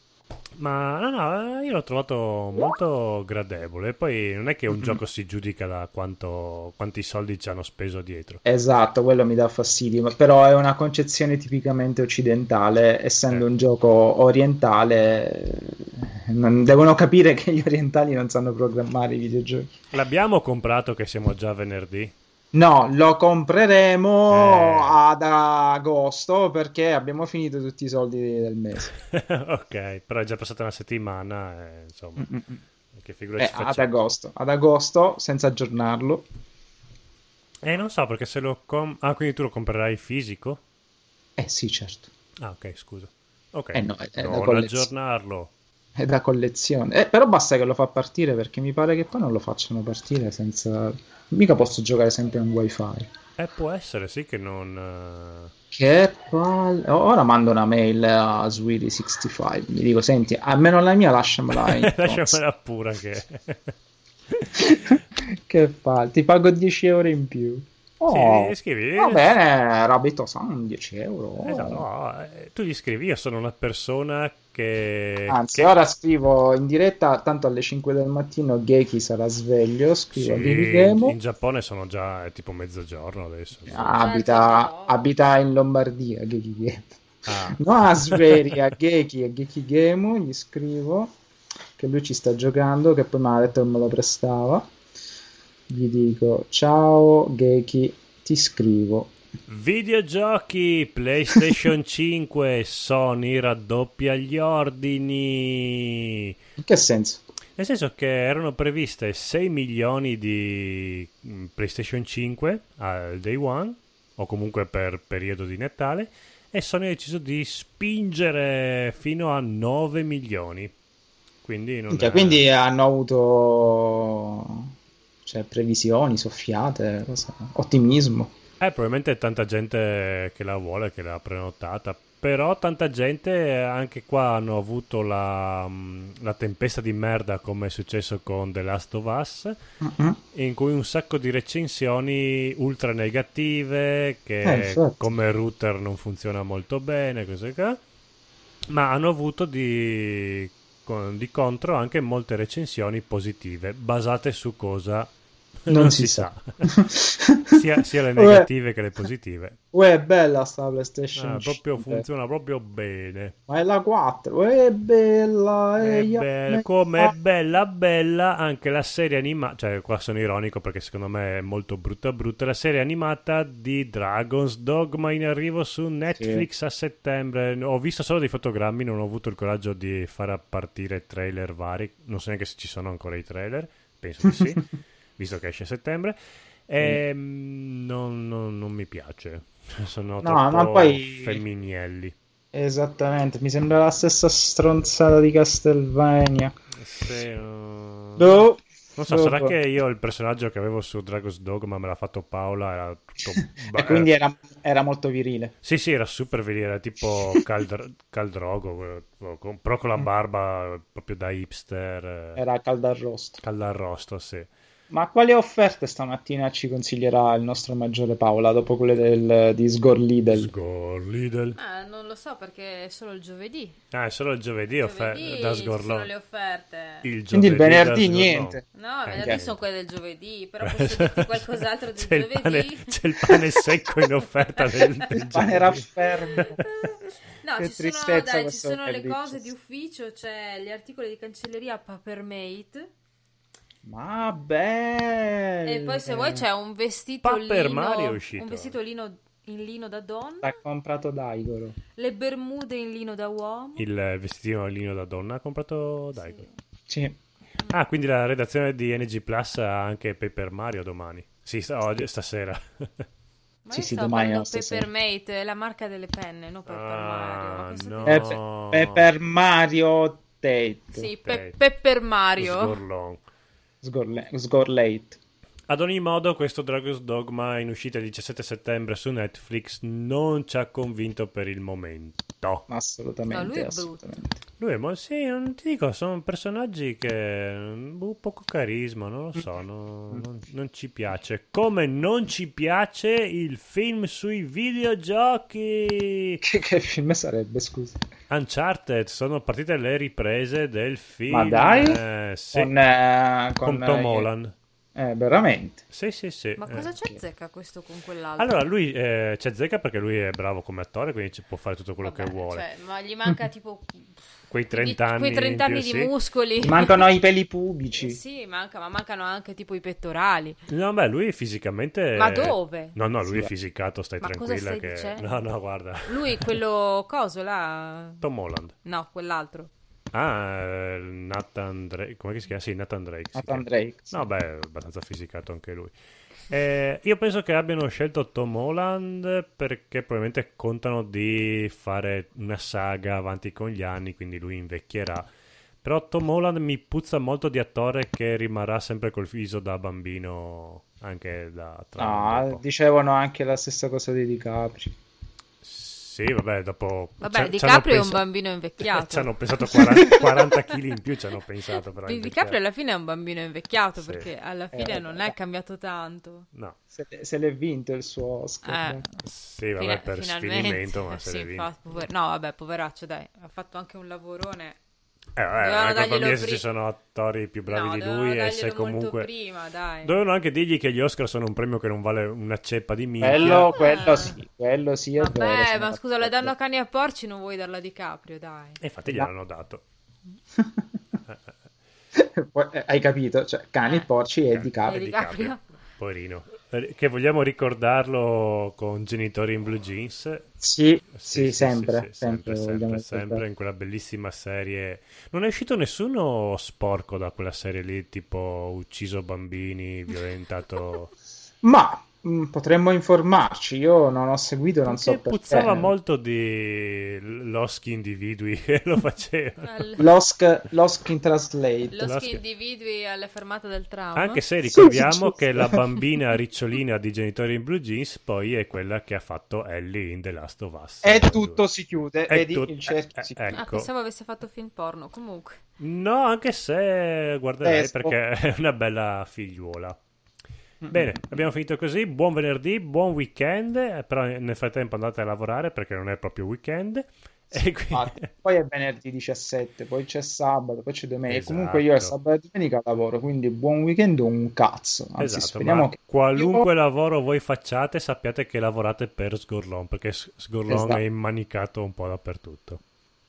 Ma no, no, io l'ho trovato molto gradevole. Poi non è che un Mhm. gioco si giudica da quanto, quanti soldi ci hanno speso dietro. Esatto, quello mi dà fastidio, ma- però è una concezione tipicamente occidentale, essendo Eh. un gioco orientale, eh, non- devono capire che gli orientali non sanno programmare i videogiochi. L'abbiamo comprato che siamo già venerdì. No, lo compreremo Eh. ad agosto perché abbiamo finito tutti i soldi del mese. ok, però è già passata una settimana, eh, insomma. Che figura Eh, ci ad facciamo? agosto, ad agosto, senza aggiornarlo. Eh, non so perché se lo com- Ah, quindi tu lo comprerai fisico? Eh sì, certo, Ah, ok, scusa. Ok, Eh no, è- è la non collez- aggiornarlo. è da collezione. Eh, però basta che lo fa partire perché mi pare che poi non lo facciano partire senza... Mica posso giocare sempre in wifi. Eh, può essere, sì, che non... eh, Che palle. Ora mando una mail a Swiri65. Mi dico: Senti, almeno la mia lasciamela. in Lasciamela eh, pura che... che palle. Ti pago 10 euro in più. Oh, sì, scrivi... va bene, Rabito San, 10 euro. oh. Esatto, no, eh, tu gli scrivi, io sono una persona che... Anzi, che- ora scrivo in diretta, tanto alle 5 del mattino Geki sarà sveglio, Sì, scrivo a Vivi Demo. in Giappone sono già è tipo mezzogiorno adesso. Ah. Abita, abita in Lombardia, Geki Game. Ah. No, a Sveri, a Geki, a Geki Gemu, gli scrivo che lui ci sta giocando, che poi mi ha detto che me lo prestava. Gli dico, ciao Geki, ti scrivo. Videogiochi PlayStation 5 Sony raddoppia gli ordini. In che senso? Nel senso che erano previste 6 milioni di mm, PlayStation 5 al day one, o comunque per periodo di Natale, e Sony ha deciso di spingere fino a 9 milioni. Quindi non Minchia, è- Quindi hanno avuto cioè, previsioni soffiate, cosa- ottimismo. Eh, probabilmente è tanta gente che la vuole, che l'ha prenotata. Però tanta gente, eh, anche qua, hanno avuto la, mm, la tempesta di merda come è successo con The Last of Us, Mm-mm. in cui un sacco di recensioni ultra negative, Eh, che infatti. come router non funziona molto bene, cose qua. Ma hanno avuto di, con- di contro anche molte recensioni positive, basate su cosa? Non, non si, si, sa. sa. sia, sia, le negative Uè. che le positive. Uè, è bella sta PlayStation. Ah, proprio funziona proprio bene. Ma è la 4. Uè, è bella. eh, È be- come è bella, bella anche la serie animata. Cioè, qua sono ironico perché secondo me è molto brutta, brutta. La serie animata di Dragon's Dogma in arrivo su Netflix sì. a settembre. Ho visto solo dei fotogrammi, non ho avuto il coraggio di far partire trailer vari. Non so neanche se ci sono ancora i trailer. Penso di sì. visto che esce a settembre. E mm. non, non, non, mi piace, sono no, ma poi... femminielli. Esattamente, mi sembra la stessa stronzata di Castelvania. Boh. Se, uh... Do... Non so, Do... sarà Do... che io il personaggio che avevo su Dragon's Dogma me l'ha fatto Paola, era tutto... e quindi era, era, molto virile. Sì, sì, era super virile, era tipo Caldr- Caldrogo, però con la barba proprio da hipster. Mm. eh, Era caldarrosto. Caldarrosto, sì. Ma quali offerte stamattina ci consiglierà il nostro maggiore Paola dopo quelle del, di Sgor Lidl? Sgor Lidl? Ah, non lo so perché è solo il giovedì. Ah, è solo il giovedì, offer- giovedì da Sgorlo. sono le offerte. Il Quindi il venerdì niente. No, il venerdì eh, sono quelle del giovedì, però posso dirti qualcos'altro del c'è giovedì. Il pane, c'è il pane secco in offerta del, del Il pane raffermo. No, che ci sono, dai, ci sono le cose di ufficio, c'è cioè gli articoli di cancelleria Papermate. Ma bello! E poi se vuoi c'è un vestitolino Paper Mario è uscito. Un vestitolino in lino da donna. L'ha comprato Daigoro. Le bermude in lino da uomo. Il vestitino in lino da donna ha comprato Daigoro. Sì. sì. Ah, quindi la redazione di NG Plus ha anche Paper Mario domani. Sì, sta, oggi, stasera. Ma sì, sì, domani no, Papermate, la marca delle penne, no Paper ah, Mario. No. Eh, Pepe- Paper Mario Tate. Sì, Pe- Paper Mario. Sgorlon. Sgorle- Sgorlate. Ad ogni modo, questo Dragon's Dogma in uscita il 17 settembre su Netflix non ci ha convinto per il momento. Assolutamente. No, lui è assolutamente. Lui è molto. Sì, non ti dico, sono personaggi che. Boh, poco carisma, non lo so. Mm. No, non, non ci piace. Come non ci piace il film sui videogiochi. Che, che film sarebbe, scusa? Uncharted, sono partite le riprese del film. Ma dai? Eh, sì. con, eh, con, con, Tom eh, Holland. Eh, veramente? Sì, sì, sì. eh. Ma cosa c'è zecca questo con quell'altro? Allora, lui eh, c'è zecca perché lui è bravo come attore, quindi può fare tutto quello Vabbè, che vuole. Cioè, ma gli manca tipo... Quei 30 di, anni, quei 30 anni più, di sì. muscoli. Gli mancano i peli pubici. Eh sì, manca, ma mancano anche tipo i pettorali. No, beh, lui fisicamente... Ma dove? No, no, lui sì, è fisicato, stai ma tranquilla. Cosa che... Dicendo? No, no, guarda. Lui, quello coso là... Tom Holland. No, quell'altro. Ah, Nathan Drake, come si chiama? Sì, Nathan Drake. Nathan Drake. Sì. No, beh, abbastanza fisicato anche lui. Eh, io penso che abbiano scelto Tom Holland perché probabilmente contano di fare una saga avanti con gli anni, quindi lui invecchierà. Però Tom Holland mi puzza molto di attore che rimarrà sempre col viso da bambino anche da tra No, dicevano anche la stessa cosa di DiCaprio. Sì, vabbè, dopo... Vabbè, Di Caprio è un bambino invecchiato. ci hanno pensato 40, 40 kg in più, ci hanno pensato però. Di Caprio alla fine è un bambino invecchiato sì. perché alla fine eh, non è cambiato tanto. No. Se, se l'è vinto il suo Oscar. Ah. Eh. Sì, vabbè, Fina- per sfinimento, ma se sì, l'è vinto. Fa, pover- no, vabbè, poveraccio, dai, ha fatto anche un lavorone... Eh, vabbè, anche per me se ci sono attori più bravi no, di lui e se comunque... Prima, dai. Dovevano anche dirgli che gli Oscar sono un premio che non vale una ceppa di minchia. Quello, quello sì, quello sì è Ah. Vabbè, vero. ma scusa, le danno a cani a porci, non vuoi darla a DiCaprio, dai. E infatti gliel'hanno no. dato. Eh, Hai capito? Cioè, cani, Ah. porci eh, e DiCaprio. E DiCaprio. Poverino. Eh, Che vogliamo ricordarlo con genitori in blue jeans? Eh, Sì, sì, sì, sì sempre, sempre, sempre, sempre, sempre, in quella bellissima serie. Non è uscito nessuno sporco da quella serie lì, tipo ucciso bambini, violentato. Ma mh, potremmo informarci, io non ho seguito, non Perché so perché. Puzzava molto di Losk individui e lo Eh, faceva. Al... Losk, Losk in Translate. Losk, Losk individui alla fermata del trauma. Anche se ricordiamo sì, che la bambina ricciolina di genitori in blue jeans poi è quella che ha fatto Ellie in The Last of Us. E tutto due. si chiude, e vedi tut... il cerchio eh, si chiude. Ecco. Ah, pensavo avesse fatto film porno, comunque. No, anche se guarderei Despo. perché è una bella figliuola. Bene, abbiamo finito così. Buon venerdì, buon weekend. eh, Però nel frattempo andate a lavorare perché non è proprio weekend. Sì, quindi... Poi è venerdì 17, poi c'è sabato, poi c'è domenica. Esatto. Comunque io sabato e domenica lavoro, quindi buon weekend o un cazzo. Anzi, esatto, che... Qualunque io... lavoro voi facciate, sappiate che lavorate per Sgorlon, perché Sgorlon esatto. è immanicato un po' dappertutto.